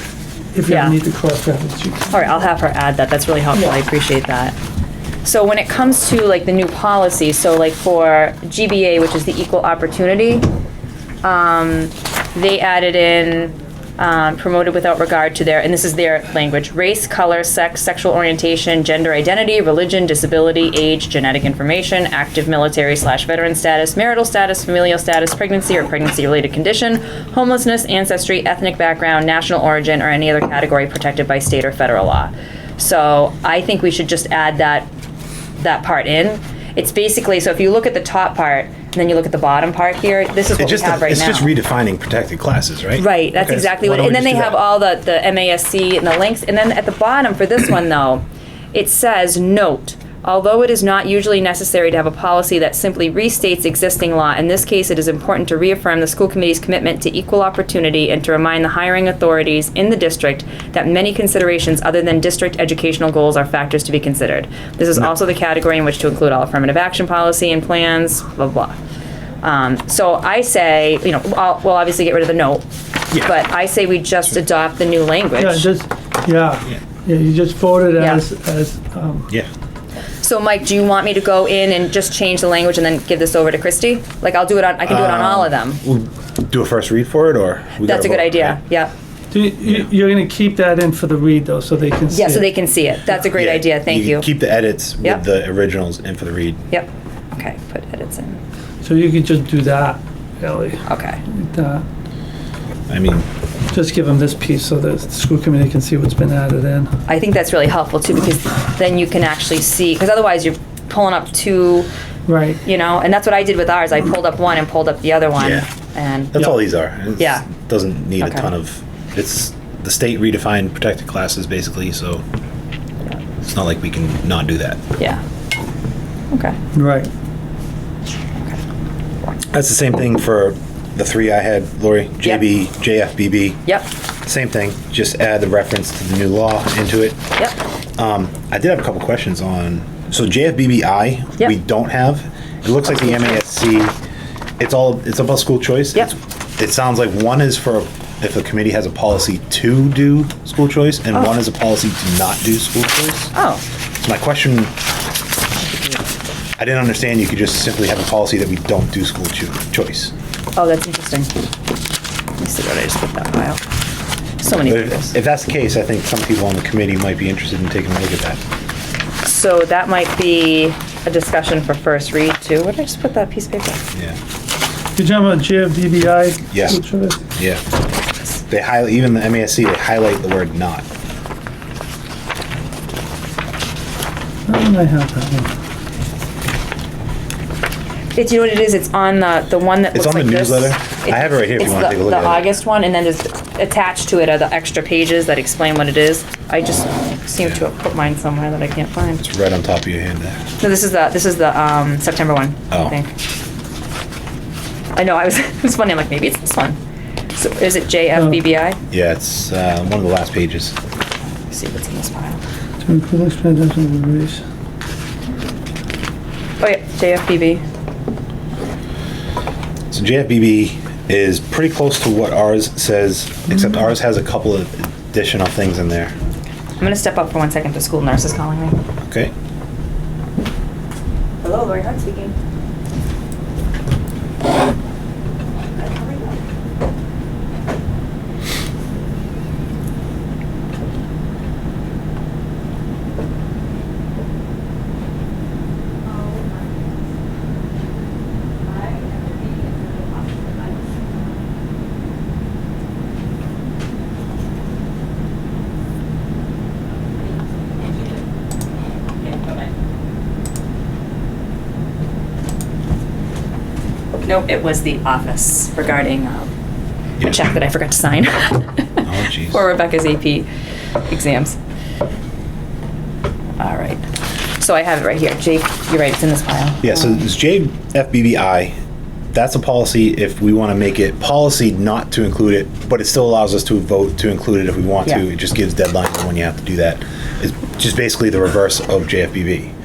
if you Yeah. ever need to cross-reference, you can. All right, I'll have her add that, that's really helpful, I appreciate that. So when it comes to like the new policy, so like for GBA, which is the equal opportunity, um, they added in um, promoted without regard to their, and this is their language, race, color, sex, sexual orientation, gender identity, religion, disability, age, genetic information, active military slash veteran status, marital status, familial status, pregnancy or pregnancy related condition, homelessness, ancestry, ethnic background, national origin, or any other category protected by state or federal law. So I think we should just add that that part in. It's basically so if you look at the top part and then you look at the bottom part here, this is what It's just, we have right it's now. just redefining protected classes, right? Right, that's Okay, so exactly what, why don't and we then just they do have that? all the, the MASC and the links, and then at the bottom for this one though, it says, note, although it is not usually necessary to have a policy that simply restates existing law, in this case, it is important to reaffirm the school committee's commitment to equal opportunity and to remind the hiring authorities in the district that many considerations other than district educational goals are factors to be considered. This is also the category in which to include all affirmative action policy and plans, blah, blah. Um, so I say, you know, I'll, we'll obviously get rid of the note, Yeah. but I say we just adopt the new Yeah, language. just, yeah, Yeah, you just voted Yeah. as, as, um, Yeah, So Mike, do you want me to go in and just change the language and then give this over to Christie? Like I'll do it on, I can do it on all of them. we'll do a first read for it, or? we That's a gotta good vote, idea, right? yeah. do you- you're gonna keep that in for the read though, so they can see. Yeah, so it. they can see it. That's a great Yeah, idea, thank can you. Keep the edits Yep. with the originals and for the read. Yep, okay, put edits in, So you can just do that, really. okay. Uh, I mean, Just give them this piece so the school committee can see what's been added in. I think that's really helpful too, because then you can actually see, because otherwise you're pulling up two, Right. you know, and that's what I did with ours. I pulled up one and pulled up the other one. Yeah. And, that's Yep. all these are. It's- Yeah. Doesn't need a Okay. ton of, it's, the state redefined protected classes basically, so it's not like we can not do that. yeah. Okay. Right. That's the same thing for the three I had, Lori, JB, JFBB. Yep, Same thing, just add the reference to the new law into it. yep, Um, I did have a couple questions on, so JFBBI, Yep. we don't have. It looks like the MASC, it's all, it's about school choice. Yep. It's- It sounds like one is for if a committee has a policy to do school choice, and one is a policy to not do school choice. oh, So my question, I didn't understand you could just simply have a policy that we don't do school cho- choice. oh, that's interesting. Let me see what I just put that file. So many But if, photos. if that's the case, I think some people on the committee might be interested in taking a look at that. So that might be a discussion for first read too. Where did I just put that piece of paper? Yeah, You're talking about GFDBI? Yeah. Which one is- yeah. They highlight, even the MASC, they highlight the word not. Why don't Oh, I have that one? It's, you know what it is? It's on the, the one that It's looks on like the this. newsletter. I have it right here if you It's wanna the- take a look at it. The August one, and then there's attached to it are the extra pages that explain what it is. I just seem to have put mine somewhere that I can't find. It's right on top of your hand there. No, this is the, this is the, um, September one, Oh. I think. I know, I was, it was funny, I'm like, maybe it's this one. So is it JFBBI? Yeah, it's uh, one of the last pages. Let's See what's in this file. To include expenditures and release. Oh, yeah, JFBB. So JFBB is pretty close to what ours says, except Mm-hmm. ours has a couple of additional things in there. I'm gonna step up for one second, the school nurse is calling me. Okay? Hello, Lori Hart speaking. No, it was the office regarding um, a check that I forgot to sign. Oh, jeez. For Rebecca's AP exams. All right. So I have it right here. Jake, you're right, it's in this pile. Yeah, so it's JFBBI. That's a policy if we want to make it policy not to include it, but it still allows us to vote to include it if we want Yeah. to. It just gives deadlines on when you have to do that. It's just basically the reverse of JFBB.